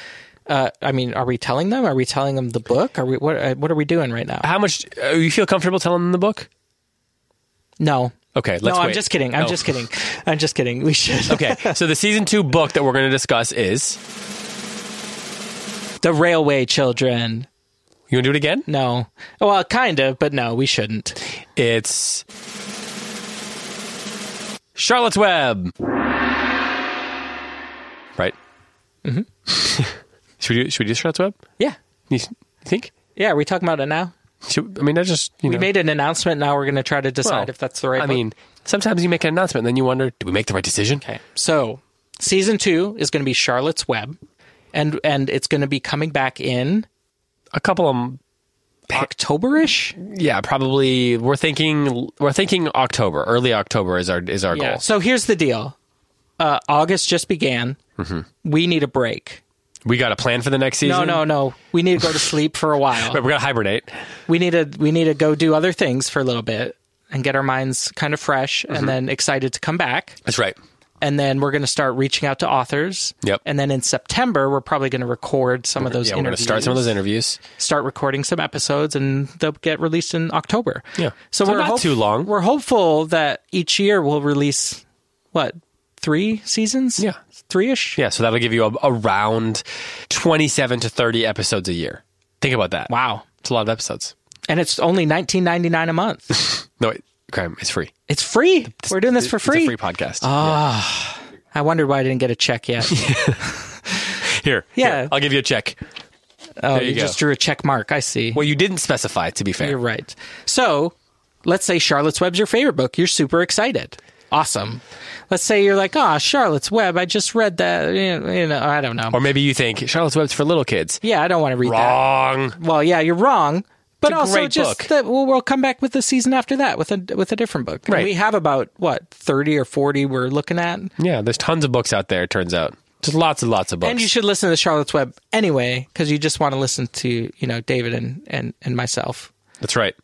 Uh, I mean, are we telling them? Are we telling them the book? Are we what? Uh, what are we doing right now? How much uh, you feel comfortable telling them the book? No. Okay, let's. no, I'm wait. just kidding. I'm No. just kidding. I'm just kidding. We should. okay, so the season two book that we're going to discuss is. The Railway Children. You want to do it again? No. Well, kind of, but no, we shouldn't. It's Charlotte's Web. Right. Mm-hmm. Mm-hmm. should we do? Should we do Charlotte's Web? Yeah. You s- you think? Yeah, are we talking about it now? Should, I mean, I just you We know. made an announcement. Now we're going to try to Well, decide if that's the right I book. mean, sometimes you make an announcement, and then you wonder, did we make the right decision? okay. So, season two is going to be Charlotte's Web, and and it's going to be coming back in A couple of m- Octoberish. yeah, probably we're thinking we're thinking October, early October is our is our goal. So here's the deal. Uh, August just began. We need a break. We got a plan for the next season. No, no, no. We need to go to sleep for a while. But we're gonna hibernate. we need to we need to go do other things for a little bit and get our minds kind of fresh and then excited to come back That's right. and then we're going to start reaching out to authors Yep. and then in september we're probably going to record some of those yeah, we're gonna interviews start some of those interviews. start recording some episodes and they'll get released in october Yeah. so, So we're not hopeful too long. we're hopeful that each year we'll release what three seasons Yeah. three-ish Yeah, so that'll give you a, around twenty-seven to thirty episodes a year. Think about that. wow it's a lot of episodes. and it's only 19.99 a month No, wait, crime. It's free. it's free we're doing this for It's free Oh. a free podcast. i wondered why i didn't get a check yet here, Yeah. here, I'll give you a check. Oh, There you, you go. just drew a check mark. I see. Well, you didn't specify. To be fair, You're right. So let's say Charlotte's Web's your favorite book. You're super excited. Awesome. Let's say you're like, ah, Charlotte's Web. I just read that. You you know, I don't know. or maybe you think Charlotte's Web's for little kids. yeah, I don't want to read Wrong. that. Well, yeah, you're wrong. But a also, great just book. that we'll, we'll come back with the season after that with a with a different book. And Right. we have about what thirty or forty we're looking at, Yeah, there's tons of books out there. It turns out, just lots and lots of books. and you should listen to Charlotte's Web anyway because you just want to listen to you know David and and and myself That's right.